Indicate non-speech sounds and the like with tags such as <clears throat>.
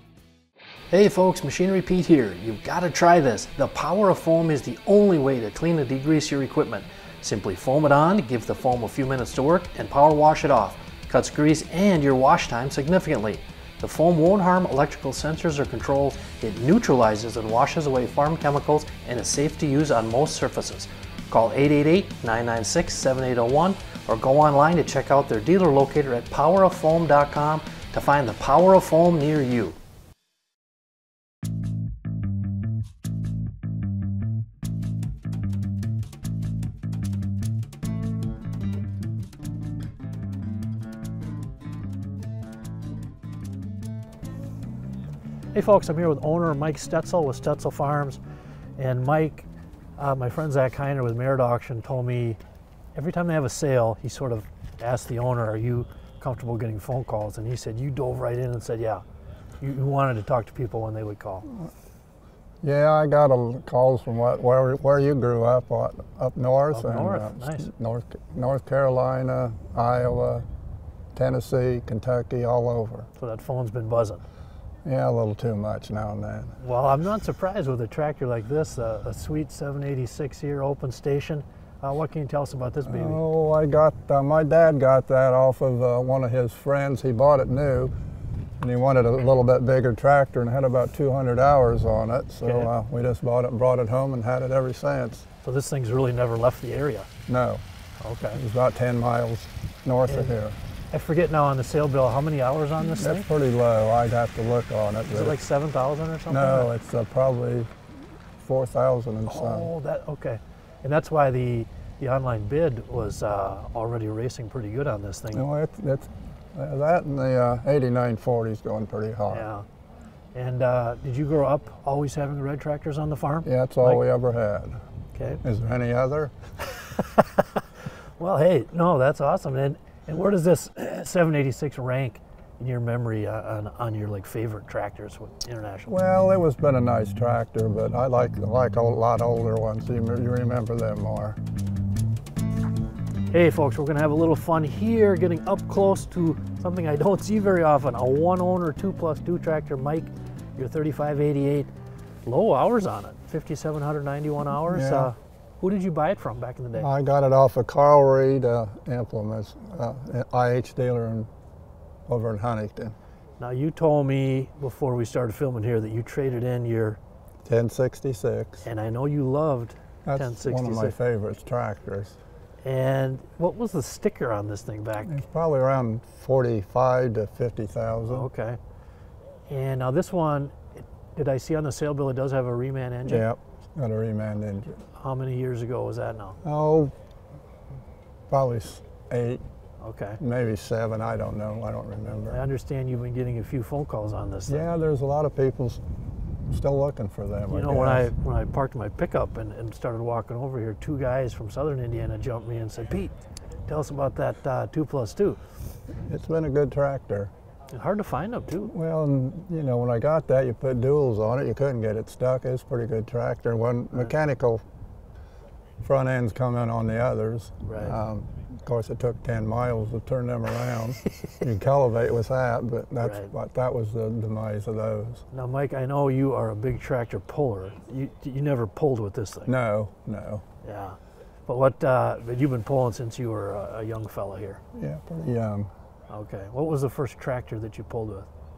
Hey folks, Machinery Pete here. You've got to try this. The power of foam is the only way to clean and degrease your equipment. Simply foam it on, give the foam a few minutes to work, and power wash it off. Cuts grease and your wash time significantly. The foam won't harm electrical sensors or controls. It neutralizes and washes away farm chemicals and is safe to use on most surfaces. Call 888-996-7801 or go online to check out their dealer locator at poweroffoam.com to find the power of foam near you. Hey folks, I'm here with owner Mike Stetzel with Stetzel Farms. And Mike, uh, my friend Zach Heiner with Merit Auction told me every time they have a sale, he sort of asked the owner, "Are you comfortable getting phone calls?" And he said, "You dove right in and said, yeah." You, you wanted to talk to people when they would call. Yeah, I got a, calls from what, where where you grew up, what, up north, Up and north, uh, nice. North North Carolina, Iowa, Tennessee, Kentucky, all over. So that phone's been buzzing. Yeah, a little too much now and then. Well, I'm not surprised with a tractor like this, a, a sweet 786 here open station. Uh, what can you tell us about this baby? Oh, I got uh, my dad got that off of uh, one of his friends. He bought it new, and he wanted a little bit bigger tractor and had about 200 hours on it. So Okay. uh, we just bought it and brought it home and had it ever since. So this thing's really never left the area. No, Okay. it's about 10 miles north of here. I forget now on the sale bill how many hours on this That's thing? pretty low. I'd have to look on it. Is it like 7,000 or something? no, it's uh, probably 4,000 and some. Oh, that okay. And that's why the the online bid was uh, already racing pretty good on this thing. No, it's, it's uh, that and the uh, 8940 is going pretty hard. Yeah. And uh, did you grow up always having red tractors on the farm? Yeah, that's all Like- we ever had. Okay. Is there any other? <laughs> Well, hey, no, that's awesome. And and where does this <clears throat> 786 rank your memory uh, on, on your like favorite tractors with international? Well, it was been a nice tractor, but I like like a lot older ones. You, you remember them more. Hey, folks, we're gonna have a little fun here, getting up close to something I don't see very often: a one-owner two plus two tractor. Mike, your 3588, low hours on it, 5,791 hours. Yeah. Uh, who did you buy it from back in the day? I got it off of Carl Reed uh, Implements, uh, IH dealer in, over in Huntington. Now, you told me before we started filming here that you traded in your, 1066. and I know you loved That's 1066. one of my favorite tractors. And what was the sticker on this thing back? It's probably around 45 to 50,000. Okay. And now this one, did I see on the sale bill it does have a reman engine? Yep, it's got a reman engine. How many years ago was that now? Oh, probably eight, Okay. maybe seven. I don't know. I don't remember. I understand you've been getting a few phone calls on this. thing. Yeah, there's a lot of people still looking for them. You know, when I when I parked my pickup and, and started walking over here, two guys from Southern Indiana jumped me and said, "Pete, tell us about that uh, two plus two. It's been a good tractor. And hard to find them too. Well, and, you know, when I got that, you put duals on it. You couldn't get it stuck. It's a pretty good tractor. One mechanical front ends come in on the others. Right. Um, course, it took 10 miles to turn them around. you can <laughs> cultivate with that, but that's Right. what that was the demise of those. Now, Mike, I know you are a big tractor puller. You, you never pulled with this thing. No, no. Yeah. But what? Uh, but you've been pulling since you were a, a young fella here. Yeah, pretty young. Okay. What was the first tractor that you pulled with?